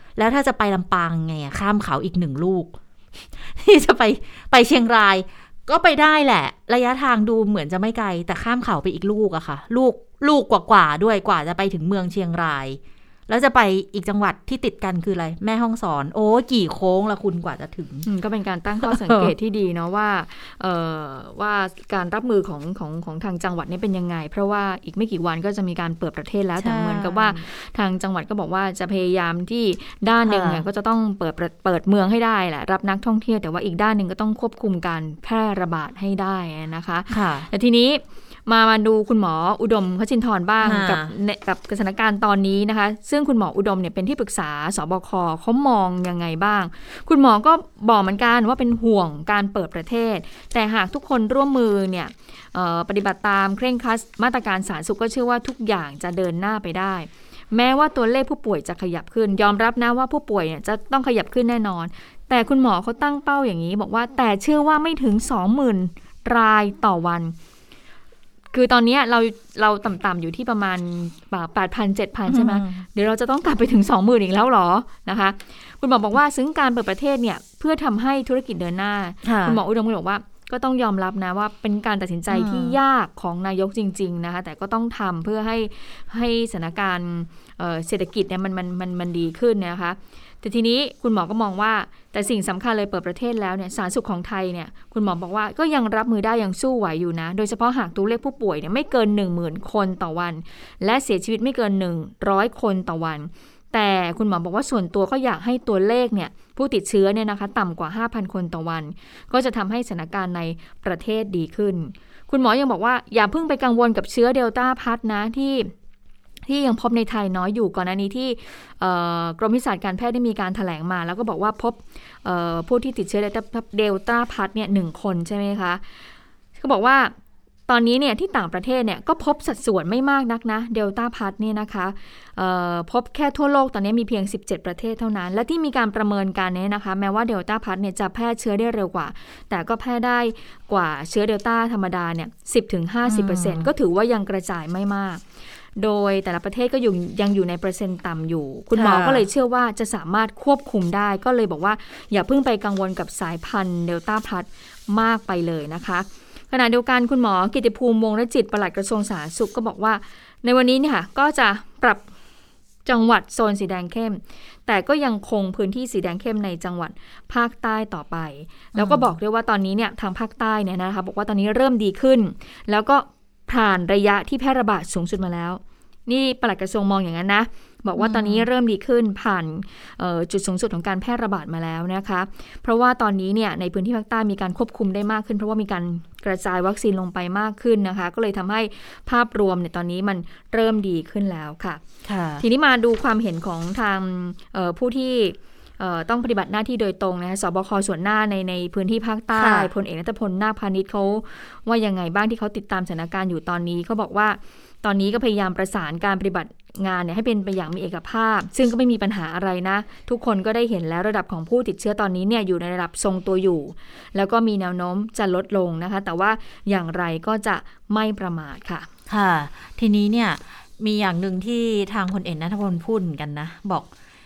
แล้วถ้าจะไปลำปางไงข้ามเขาอีกหนึ่งลูก ที่จะไปไปเชียงราย ก็ไปได้แหละ ระยะทางดูเหมือนจะไม่ไกล แต่ข้ามเขาไปอีกลูกอะค่ะ ลูกลูกกว่าๆด้วยกว่าจะไปถึงเมืองเชียงราย แล้วจะไปอีกจังหวัดที่ติดกันคืออะไร แม่ห้องสอน โอ้กี่โค้งละคุณกว่าจะถึงอืมก็เป็นการตั้งข้อสังเกตที่ดีเนาะว่าเอ่อว่าการรับมือของของของทางจังหวัดนี่เป็นยังไง เพราะว่าอีกไม่กี่วันก็จะมีการเปิดประเทศแล้วใช่แต่เหมือนกับว่าทางจังหวัดก็บอกว่าจะพยายามที่ด้านหนึ่งเนี่ยค่ะก็จะต้องเปิดประเปิดเมืองให้ได้แหละรับนักท่องเที่ยวแต่ว่าอีกด้านหนึ่งก็ต้องควบคุมการแพร่ระบาดให้ได้นะคะค่ะแต่ทีนี้ มามาดูคุณหมออุดมขจินทร์บ้างค่ะกับเนกับสถานการณ์ตอนนี้นะคะ ซึ่งคุณหมออุดมเนี่ยเป็นที่ปรึกษาสบคเขามองยังไงบ้าง คุณหมอก็บอกเหมือนกันว่าเป็นห่วงการเปิดประเทศ แต่หากทุกคนร่วมมือเนี่ยเอ่อปฏิบัติตามเคร่งครัดมาตรการสาธารณสุขก็เชื่อว่าทุกอย่างจะเดินหน้าไปได้แม้ว่าตัวเลขผู้ป่วยจะขยับขึ้น ยอมรับนะว่าผู้ป่วยเนี่ยจะต้องขยับขึ้นแน่นอน แต่คุณหมอเขาตั้งเป้าอย่างนี้ บอกว่าแต่เชื่อว่าไม่ถึง 20,000 รายต่อวัน คือตอนเนี้ยเราเราต่ำๆอยู่ที่ประมาณแปดพันเจ็ดพันใช่ไหมเดี๋ยวเราจะต้องกลับไปถึง20,000อีกแล้วเหรอนะคะ คุณหมอบอกว่าซึ่งการเปิดประเทศเนี่ยเพื่อทำให้ธุรกิจเดินหน้าค่ะคุณหมออุดมก็บอกว่าก็ต้องยอมรับนะว่าเป็นการตัดสินใจอืมที่ยากของนายกจริง ๆ นะคะแต่ก็ต้องทำเพื่อให้ให้สถานการณ์เอ่อเศรษฐกิจเนี่ยมันมันมันมันดีขึ้นนะคะ แต่ทีนี้คุณหมอก็มองว่า แต่สิ่งสำคัญเลยเปิดประเทศแล้วเนี่ยสาธารณสุขของไทยเนี่ยคุณหมอบอกว่าก็ยังรับมือได้ยังสู้ไหวอยู่นะ โดยเฉพาะหากตัวเลขผู้ป่วยเนี่ยไม่เกิน 1 0,000 คนต่อวัน และเสียชีวิตไม่เกิน 100 คนต่อวัน แต่คุณหมอบอกว่าส่วนตัวก็อยากให้ตัวเลขเนี่ยผู้ติดเชื้อเนี่ยนะคะต่ำกว่า 5,000 คนต่อวัน ก็จะทำให้สถานการณ์ในประเทศดีขึ้น คุณหมอยังบอกว่าอย่าเพิ่งไปกังวลกับเชื้อเดลต้าพัดนะที่ ที่ยังพบในไทยน้อยอยู่ก่อนหน้านี้ที่เอ่อกรมวิชาการแพทย์ได้มีการถแถลงมา แล้วก็บอกว่าพบเอ่อผู้ที่ติดเชื้อเดลต้าเดลต้าพัดเนี่ยหนึ่งคนใช่ไหมคะเขาบอกว่าตอนนี้เนี่ยที่ต่างประเทศเนี่ยก็พบสัดส่วนไม่มากนักนะเดลต้าพัดเนี่ยนะคะเอ่อพบแค่ทั่วโลกตอนนี้มีเพียง 17 ประเทศเท่านั้น และที่มีการประเมินการเนี่ยนะคะ แม้ว่าเดลต้าพัดเนี่ยจะแพร่เชื้อได้เร็วกว่า แต่ก็แพร่ได้กว่าเชื้อเดลต้าธรรมดาเนี่ย10-50%ก็ถือว่ายังกระจายไม่มาก โดยแต่ละประเทศก็อยู่ยังอยู่ในเปอร์เซ็นต์ต่ำอยู่ คุณหมอค่ะก็เลยเชื่อว่าจะสามารถควบคุมได้ ก็เลยบอกว่าอย่าเพิ่งไปกังวลกับสายพันธุ์เดลต้าพลัสมากไปเลยนะคะขณะเดียวกันคุณหมอกิติภูมิวงศ์และจิตปลัดกระทรวงสาธารณสุขก็บอกว่า ในวันนี้เนี่ยค่ะก็จะปรับจังหวัดโซนสีแดงเข้ม แต่ก็ยังคงพื้นที่สีแดงเข้มในจังหวัดภาคใต้ต่อไป แล้วก็บอกด้วยว่าตอนนี้เนี่ยทางภาคใต้เนี่ยนะคะบอกว่าตอนนี้เริ่มดีขึ้น แล้วก็ ผ่านระยะที่แพร่ระบาดสูงสุดมาแล้ว นี่ปลัดกระทรวงมองอย่างนั้นนะ บอกว่าตอนนี้เริ่มดีขึ้นผ่านเอ่อจุดสูงสุดของการแพร่ระบาดมาแล้วนะคะ เพราะว่าตอนนี้เนี่ยในพื้นที่ภาคใต้มีการควบคุมได้มากขึ้น เพราะว่ามีการกระจายวัคซีนลงไปมากขึ้นนะคะ ก็เลยทำให้ภาพรวมเนี่ยตอนนี้มันเริ่มดีขึ้นแล้วค่ะค่ะทีนี้มาดูความเห็นของทางเอ่อผู้ที่เอ่อ ต้องปฏิบัติหน้าที่โดยตรงนะสบคส่วนหน้าในในพื้นที่ภาคใต้ค่ะพลเอกนัทพลนาคพาณิชย์เขาว่ายังไงบ้างที่เขาติดตามสถานการณ์อยู่ตอนนี้เขาบอกว่าตอนนี้ก็พยายามประสานการปฏิบัติงานเนี่ยให้เป็นไปอย่างมีเอกภาพ ซึ่งก็ไม่มีปัญหาอะไรนะ ทุกคนก็ได้เห็นแล้วระดับของผู้ติดเชื้อตอนนี้เนี่ยอยู่ในระดับทรงตัวอยู่ แล้วก็มีแนวโน้มจะลดลงนะคะ แต่ว่าอย่างไรก็จะไม่ประมาทค่ะ ค่ะ ทีนี้เนี่ยมีอย่างหนึ่งที่ทางพลเอกนัทพลพูดเหมือนกันนะ บอกเออ